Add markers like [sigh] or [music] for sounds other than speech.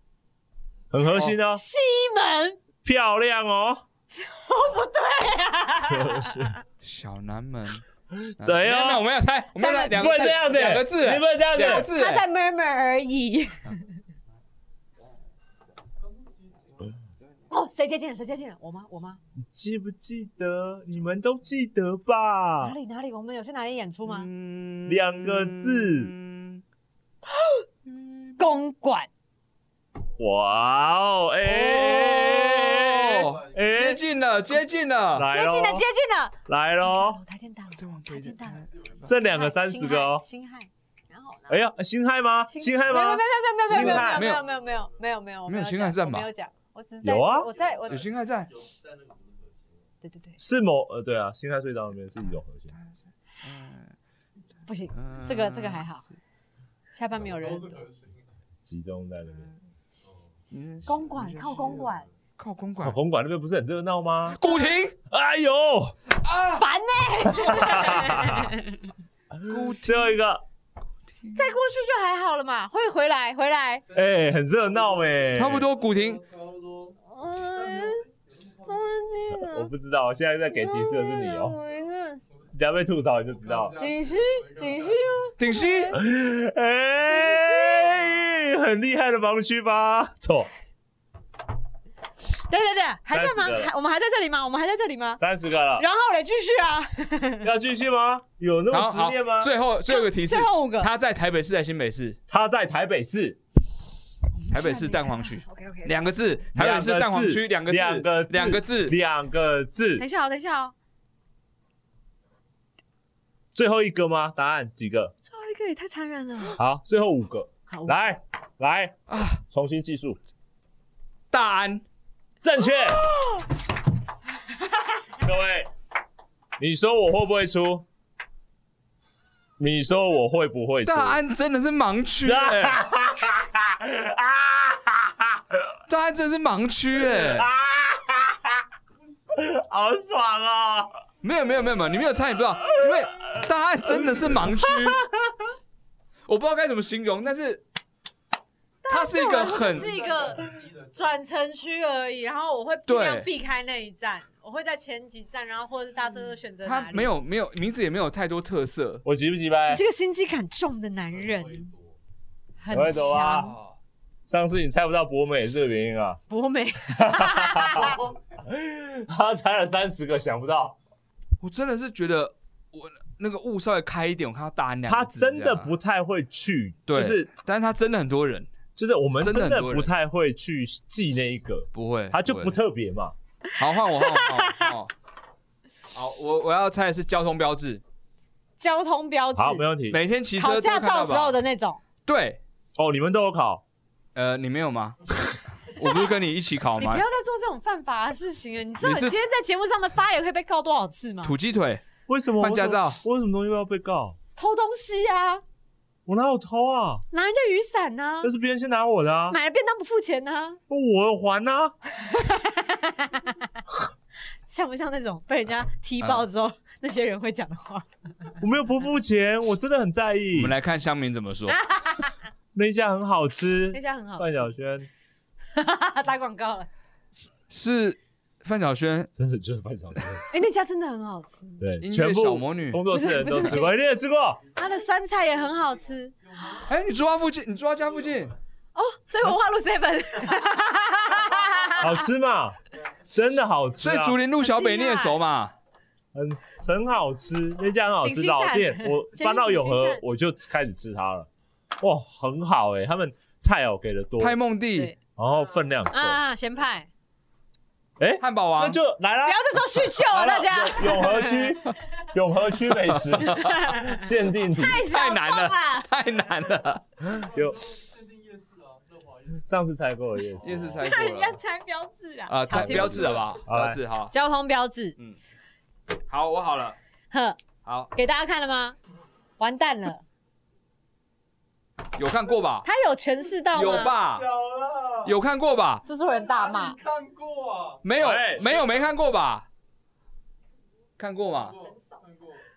很核心哦，西门，漂亮哦。哦，不对呀、小南门。谁没有没有，我哦？们要猜，我们要猜三两不个字能这样子，两个字，你不能这样两个子。字，他在 murmur 而已。哦，谁接近了？谁接近了？我吗？我吗？你记不记得？你们都记得吧哪？里哪里？我们有去哪里演出吗？嗯两个字嗯公馆哇哦，哎哦，接哎，近了，接近了，接来近了，接喽，近了。哦来喽，台天大楼，再往台北一天点，大楼，剩哦两个三十个哦。星汉，然后哎呀，辛亥吗？辛亥吗没？有没有没有没有没有没有没有没有没有没有没有辛亥站吧没有讲，我只是在有啊我在我有新开在，有，但那个不是核心，对对对，是某呃，对啊，辛亥隧道那边是一种核心。不行，嗯这个这个还好，下班没有人都是。核心。集中在那边。嗯公馆靠公，馆，靠公考馆，哦红馆那边不是很热闹吗？古亭哎呦，啊，烦呢、最后一个再过去就还好了嘛，会回来回来。哎，很热闹哎，差不。多古亭差不多，但没有嗯，中间我呢？不知道，现在在给提示的是你哦，哦。你要被吐槽你就知道。景熙，景熙，顶溪，哎，很厉害的盲区吧？错，等等等，还在吗？ 30个了还我们还在这里吗？我们还在这里吗？三十个了，然后嘞，继续啊，要继续吗？有那然么后执好念吗，？最后最后一个提示最，后五个，他在台北市还是新北市？他在台北市，台北市蛋黄区， OK OK。两个字，台北市蛋黄区两两个个字，字两个字两个字，两个字等一，下哦，等一下哦，最后一个吗？答案几个？最啊后一个也太残忍了。好，最后五个，好，来来啊重新计数，大安。正确。各位，你说我会不会出？你说我会不会出？大安真的是盲区、欸，大安真的是盲区哎、 [laughs] 好爽哦！没有没有没有没有，你没有猜你不知道，因为大安真的是盲 [laughs] 区，我不知道该怎么形容，但是它是一个很是一个转乘区而已，然后我会尽量避开那一站，我会在前几站，然后或者是大车都选择哪它里。没，有没有名字也没有太多特色我急不急呗你？这个心机感重的男人很我会走啊强，哦，上次你猜不到博美是这个原因啊，博美。他猜了三十个，想不到，我真的是觉得我那个雾稍微开一点，我看到大安两他个字真这的样不太会去，对，就是，但是他真的很多人就是我们真真的很的多不人太会去记那一个，不会，他就会不特别嘛。好，换我，换我，换我换我。好，我我要猜的是交通标志，交通标志，好，没问题。每天骑车考都驾看到照吧时候的那种。对，哦，你们都有考，呃，你没有吗？我不是跟你一起考你不吗要？再做这种犯法的事情了！你知道你你是今天在节目上的发言可以被告多少次吗？土鸡腿，为什么换驾照我为什么东西要被告？偷东西啊，我哪有偷啊？拿人家雨伞呐、那是别人先拿我的啊，买了便当不付钱呐、我有还啊。像不像那种被人家踢爆之后、啊那些人会讲 [laughs] 的话？我没有不付 [laughs] 钱，我真的很在我意们。来看乡民怎么说。那家很好吃那，家很好吃，范晓萱 [laughs] 打广告了。是范晓萱真的就是范晓萱，哎、那家真的很好吃，对，音全乐部小魔女。工作室人都不是不是吃过，你也 [laughs] 吃过，它的酸菜也很好吃哎，你住他附近，你住他家附近，哦。所以文化 [laughs] 路 seven 好吃嘛？真的好吃所以啊，竹林路小北你也熟嘛？啊很很好吃，那家很好顶吃，新老菜店。 [laughs] 我先去搬到顶永新和菜，我就开始吃它了。哇，很好哎，他们菜哦给的多，拍然梦地对、后分量够，哦啊，咸派，汉堡那王，就来啦不要。这时候酗酒来啊，啦大家。永永 [laughs] 和区，永和区美食限定题。太小太难了众了，太难 [laughs] 了，有限定夜市啊，乐华夜市。上次猜过的夜市，夜市猜那 [laughs] 人过家了猜标志啊。啊，猜好听标志好不好？好来标志好，交通标志，好，我好了，呵，好，给大家看了吗？完蛋了，有看过吧？他有诠释到吗？有？吧？小了，啊有看过吧？制作人大骂你，看过啊？没有喂，没有，没看过吧？看过吗？看过，